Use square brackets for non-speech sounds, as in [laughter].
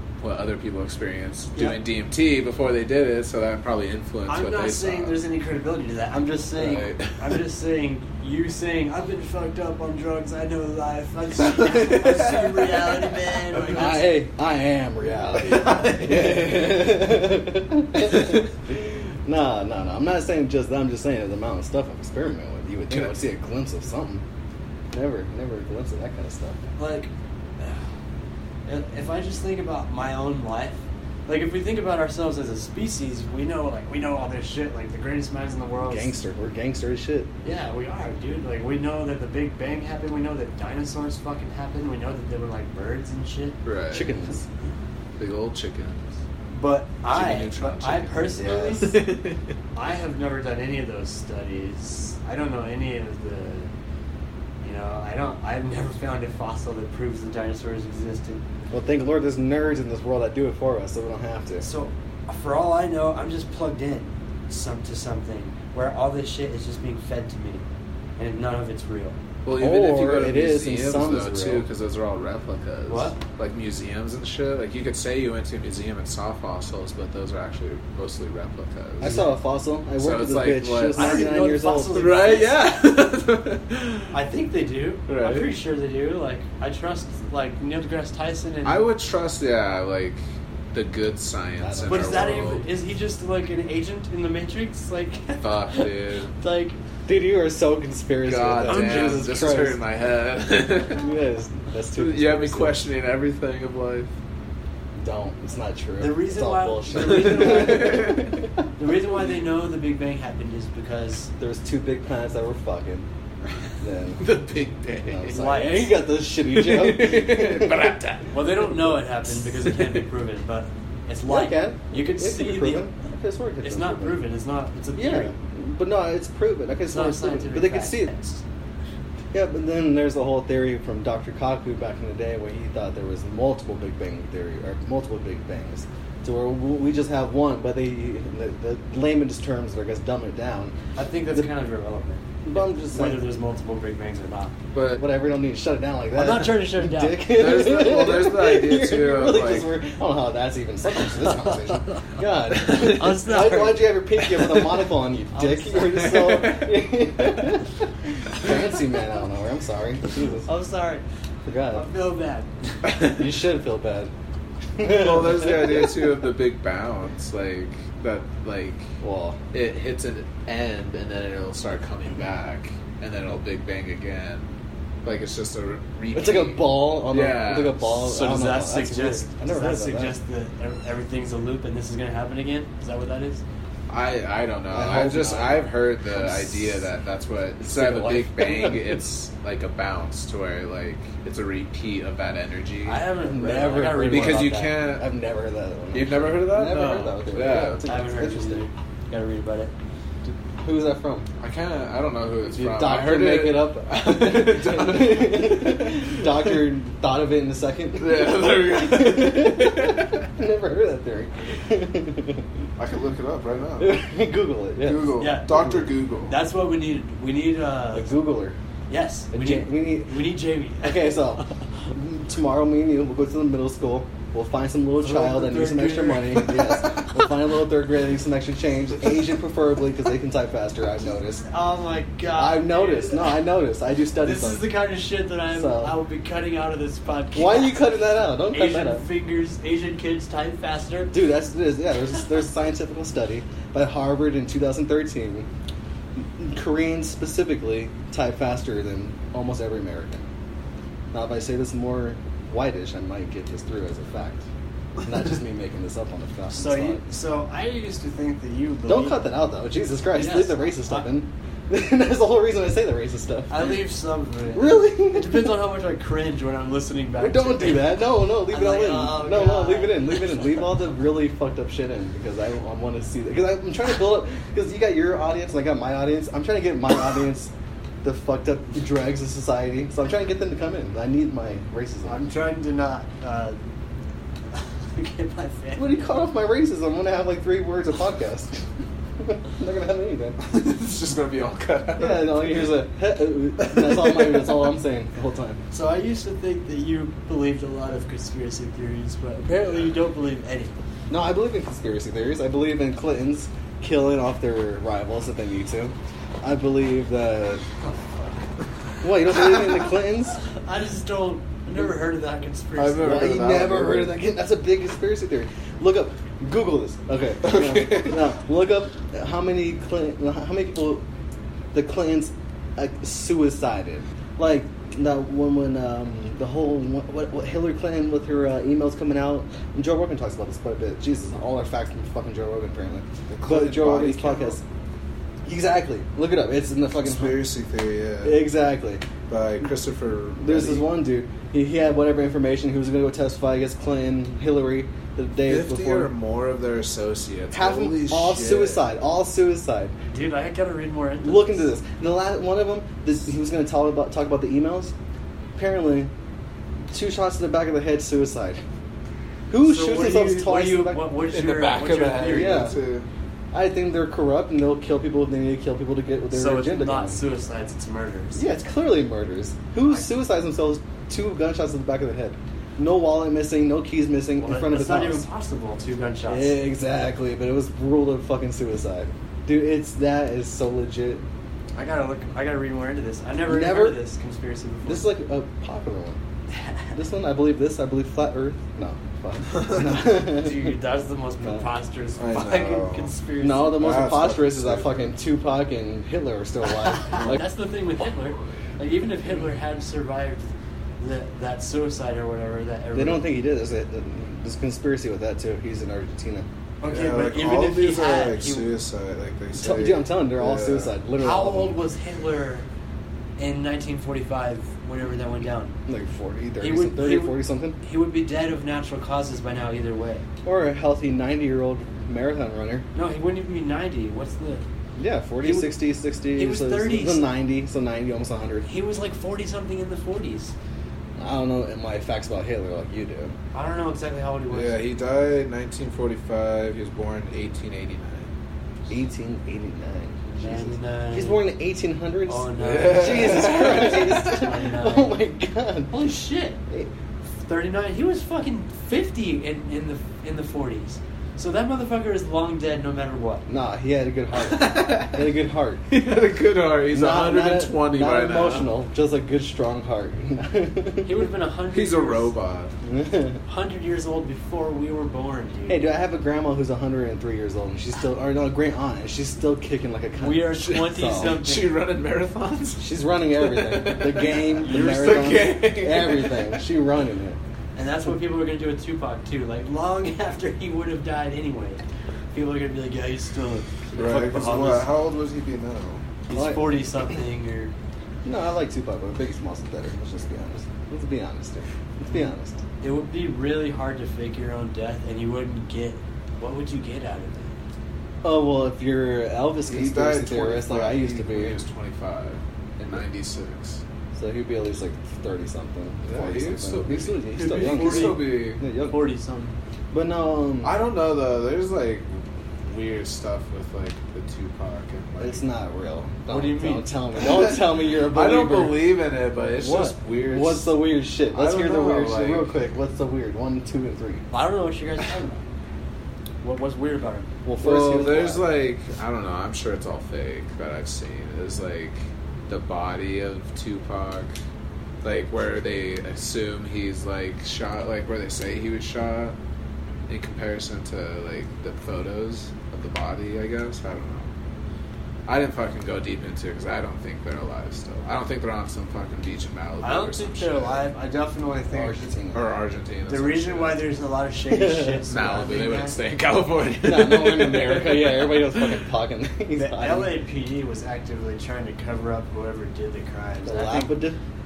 what other people experienced Yeah. doing DMT before they did it, so that probably influenced I'm what not they saying saw. there's any credibility to that. I'm just saying. Right. I'm just saying. You saying I've been fucked up on drugs. I know [laughs] life. I've seen, I've seen reality, man. Like, I, that's- hey, I am [laughs] reality. [laughs] no, no, no. I'm not saying just that. I'm just saying the amount of stuff I've experimented with. You would think I would see a glimpse of something. Never, never a glimpse of that kind of stuff. like [sighs] if if I just think about my own life, like if we think about ourselves as a species, we know like we know all this shit. Like the greatest minds in the world. Gangster. We're gangster as shit. Yeah, we are, dude. Like we know that the Big Bang happened. We know that dinosaurs fucking happened. We know that they were like birds and shit. right. Chickens. Big old chickens. But I, Neutron but I chicken. personally, [laughs] Yes. I have never done any of those studies. I don't know any of the, you know, know, I don't. I've never found a fossil that proves the dinosaurs existed. Well, thank Lord there's nerds in this world that do it for us, so we don't have to. So, for all I know, I'm just plugged in some to something where all this shit is just being fed to me, and none of it's real. Well, even if you Or go to it is, and museums some's though real. too, because those are all replicas. What? Like museums and shit. Like you could say you went to a museum and saw fossils, but those are actually mostly replicas. I saw a fossil. I worked So with it's this like, bitch. what? She was I don't even 99 know years what fossils old. are. Right? Yeah. I think they do. I'm Right. pretty sure they do. Like, I trust like Neil deGrasse Tyson and. I would trust, yeah, like the good science. I don't In But our is that world. even, is he just like an agent in the Matrix? [laughs] Like, Fuck, dude. [laughs] like, Dude, you are so conspiracy. God with that. I'm damn, Jesus this Christ. is hurting my [laughs] head. Yes, that's too. [laughs] you have me conspiracy. questioning everything of life. [laughs] Don't. It's not true. The reason it's all why- Bullshit. the reason [laughs] why- the reason why they know the Big Bang happened is because there was two big planets that were fucking. Then. the Big And I Bang. was Why? like, "Hey, you got this shitty joke. [laughs] [laughs] Well, they don't [laughs] know it happened because it can't be proven, but it's Why like can you can It see be the. proven. It's, work, It's not proven. It's not. It's a theory. Yeah, but no, it's proven. I can It's not a proven. scientific. But they can fact. see it. Yeah, but then there's the whole theory from Dr. Kaku back in the day where he thought there was multiple Big Bang theory or multiple Big Bangs, to where w- we just have one. But they, the, the layman's terms, I guess, dumb it down. I think that's The- kind of irrelevant. But I'm just Whether saying- there's multiple Big Bangs or not. But Whatever, you don't need to shut it down like that. I'm not trying to shut it down. Dick. There's the- well, there's [laughs] the idea, You're too, of, really like- just wor- I don't know how that's even subject to [laughs] this conversation. God, I'm sorry. Why, why'd you have your pinky up with a monocle on you, I'm Dick? You're [laughs] just so [laughs] sorry. fancy, man. I don't know. I'm sorry. Jesus, I'm sorry. I forgot. feel [laughs] bad. You should feel bad. well, [laughs] there's the idea too of the big bounce, like that, like Well, it hits an end and then it'll start coming back, and then it'll big bang again. Like it's just a re- repeat. it's like a ball on Yeah. a, it's like a ball. So I don't does know. that That's suggest? weird. I Does never that heard about suggest that ev- everything's a loop and this is gonna happen again? Is that what that is? I I don't know. I I hope have just not. I've heard the I'm s- idea that that's what sick instead of of a life. [laughs] big bang, it's like a bounce to where like it's a repeat of that energy. I I've haven't read- never I gotta read heard more Because about you that. can't- I've never heard that one. You've never heard of that? Never No. heard that one. Yeah. it's I haven't heard of it interesting. either. Gotta read about it. Who's that from? I kind of I don't know who it's Did from. doctor I heard make it, it, [laughs] up? doctor [laughs] thought of it in a second. Yeah, there we go. [laughs] Never heard of that theory. [laughs] [laughs] I could look it up right now. Google it. Yes. Google. Yeah. Doctor Google. That's what we need. We need. A Uh, Googler. Yes, A we Ja- need, we need- we need Jamie. Okay, so tomorrow me and you will go to the middle school. We'll find some little Throw child the that needs some third extra money. grader. Yes, we'll find a little third grader that needs some extra change. Asian preferably because they can type faster. I've noticed. [laughs] oh my god! I've noticed. dude. No, I noticed. I do study. This some. is the kind of shit that I'm. So- I will be cutting out of this podcast. Why are you cutting that out? Don't cut Asian that out. fingers, Asian kids type faster. Dude, that's it is. Yeah, there's there's a scientific study by Harvard in 2013. Koreans specifically type faster than almost every American. Now, if I say this more whitish, I might get this through as a fact. Not just me making this up on the [laughs] fact. So you, so I used to think that you. Believe, don't cut that out though. Jesus Christ, Yes. leave the racist stuff in. [laughs] that's the whole reason I say the racist stuff. I leave some of it. Really? It depends on how much I cringe when I'm listening back. Don't to do that. No, no, leave it I'm all like, in. oh, no, God. no, leave it in. Leave it in. Leave all the really fucked up shit in because I, I want to see that. Because I'm trying to build up. Because you got your audience and I got my audience. I'm trying to get my audience the fucked up dregs of society. So I'm trying to get them to come in. I need my [laughs] racism. I'm trying to not uh, [laughs] get my fan. What do you cut off my racism? I'm gonna have like three words a podcast. [laughs] [laughs] I'm not gonna have anything. [laughs] it's just gonna be all cut. out. Yeah, no. Here's a. [laughs] That's all. My, that's all I'm saying the whole time. So I used to think that you believed a lot of conspiracy theories, but apparently you don't believe any. No, I believe in conspiracy theories. I believe in Clintons killing off their rivals if they need to. I believe that. What you don't believe in the Clintons? [laughs] I just don't. I've never heard of that conspiracy. I've never Well, heard of you that never one, heard dude. of that. Again, That's a big conspiracy theory. Look up, Google this. Okay. [laughs] [laughs] Okay. No, no, look up how many Clinton, how many people the Clintons uh, suicided. Like that one when um, the whole what, what Hillary Clinton with her uh, emails coming out. And Joe Rogan talks about this quite a bit. Jesus, all our facts from fucking Joe Rogan apparently. The But Clinton Joe body Rogan's count. podcast. Exactly. Look it up. It's in the fucking Conspiracy theory. Yeah. [laughs] Exactly. by Christopher. There's Reddy. this one dude. He, he had whatever information. He was going to go testify against Clinton, Hillary, the day Fifty before. or more of their associates. Half of Holy them all shit. suicide. All suicide. Dude, I gotta read more into Look into this. The last one of them. This he was going to talk about talk about the emails. Apparently, two shots to the back of the head. Suicide. Who So what shoots do you- themselves what twice? do you- in the back? what- what's in your, the back what's of your the head. theory? Yeah. too. I think they're corrupt and they'll kill people if they need to kill people to get what their So it's agenda. not done. suicides, it's murders. Yeah, it's clearly murders. Who suicides themselves two gunshots to the back of the head? No wallet missing, no keys missing Well, in front that's of his not house. even possible. Two gunshots. Exactly, but it was ruled a fucking suicide. Dude, it's that is so legit. I gotta look. I gotta read more into this. I never, Never- never heard of this conspiracy before. This [laughs] is like a popular one. This one, I believe this, I believe flat earth. No, fuck. No. [laughs] [laughs] Dude, that's the most No. preposterous I know. fucking conspiracy. [laughs] No, [laughs] the most That's preposterous is that fucking fucking Tupac and Hitler are still alive. [laughs] Like, that's the thing with Hitler. Like, even if Hitler had survived the, that suicide or whatever, that they don't think he did. There's a, there's a conspiracy with that too. He's in Argentina. Okay, Yeah, but like, even all if of he these had, are like he- suicide. Like they Tell- say. Dude, I'm telling, you, they're all Yeah. suicide. Literally, how all of them. old was Hitler in 1945? Whenever that went down, like 40, 30, He would- some- 30, he would- 40 something? he would be dead of natural causes by now. Either way, Or a healthy 90 year old marathon runner. no, he wouldn't even be 90. What's the Yeah, 40, He would- 60, 60. he was so it's 30s. the 90, so 90, almost 100. He was like 40 something in the 40s. I don't know my facts about Hitler like you do. I don't know exactly how old he was. Yeah, he died 1945. He was born 1889. 1889. Jesus. 99. He's born in the 1800s? Oh, no. Yeah. [laughs] Jesus Christ. 99. [laughs] oh my god. Holy shit. Hey, 39. He was fucking 50 in, in the in the 40s. So that motherfucker is long dead no matter what. Nah, he had a good heart. [laughs] he had a [laughs] good heart. He had a good heart. He's Not- not- 120 not right emotional, just a good, strong heart. [laughs] He would have been 100 now. He's a years- robot. been. 100 years old before we were born, dude. [laughs] Hey, dude, I have a grandma who's 103 years old, and she's still, or no, a great aunt, and she's still kicking like a cunt. We are So, [laughs] 20 something. [laughs] She running marathons. She's running everything. [laughs] The game, the You're marathon, the game. everything. She running it. And that's what people are going to do with Tupac, too. Like, long [laughs] after he would have died anyway. People are going to be like, yeah, he's still. he's Right. fucking 'cause Bahamas. what, how old was he be now? He's 40 something or. No, I like Tupac, but Biggie Smalls is better. Let's just be honest. Let's be honest. Dude. Let's be honest. It would be really hard to fake your own death, and you wouldn't get. What would you get out of it? Oh well, if you're Elvis He died conspiracy theorist like I 25. used to He be, was 25 in 96. so he'd be at least like 30 something, Yeah, 40 he'd still something. be- He's still, he's he'd still be young. 40. He'd still be- Yeah, young. Forty something. But no, um, I don't know though. There's like weird stuff with like the Tupac and like. It's not real. Don't, do you don't mean? tell me. Don't tell me you're a believer. [laughs] I don't believe in it, but it's What? just weird. What's the weird shit? I Let's don't hear the know, weird like- shit real quick. What's the weird? One, two, and three. I don't know what you guys are talking about. What what's weird about him? Well, first Well, he was there's black. like I don't know. I'm sure it's all fake that I've seen. Is like the body of Tupac, like where they assume he's like shot, like where they say he was shot, in comparison to like the photos of the body. I guess I don't know. I didn't fucking go deep into it because I don't think they're alive still. I don't think they're on some fucking beach in Malibu. I or don't some think they're shit. alive. I definitely think Argentina. Or [laughs] Argentina. the some reason shit. why there's a lot of [laughs] shady shit Malibu, surrounding they that- wouldn't stay in California. no, no [laughs] one in America. Yeah, everybody was fucking talking. [laughs] He's The hiding. LAPD was actively trying to cover up whoever did the crimes. The and I think lapid-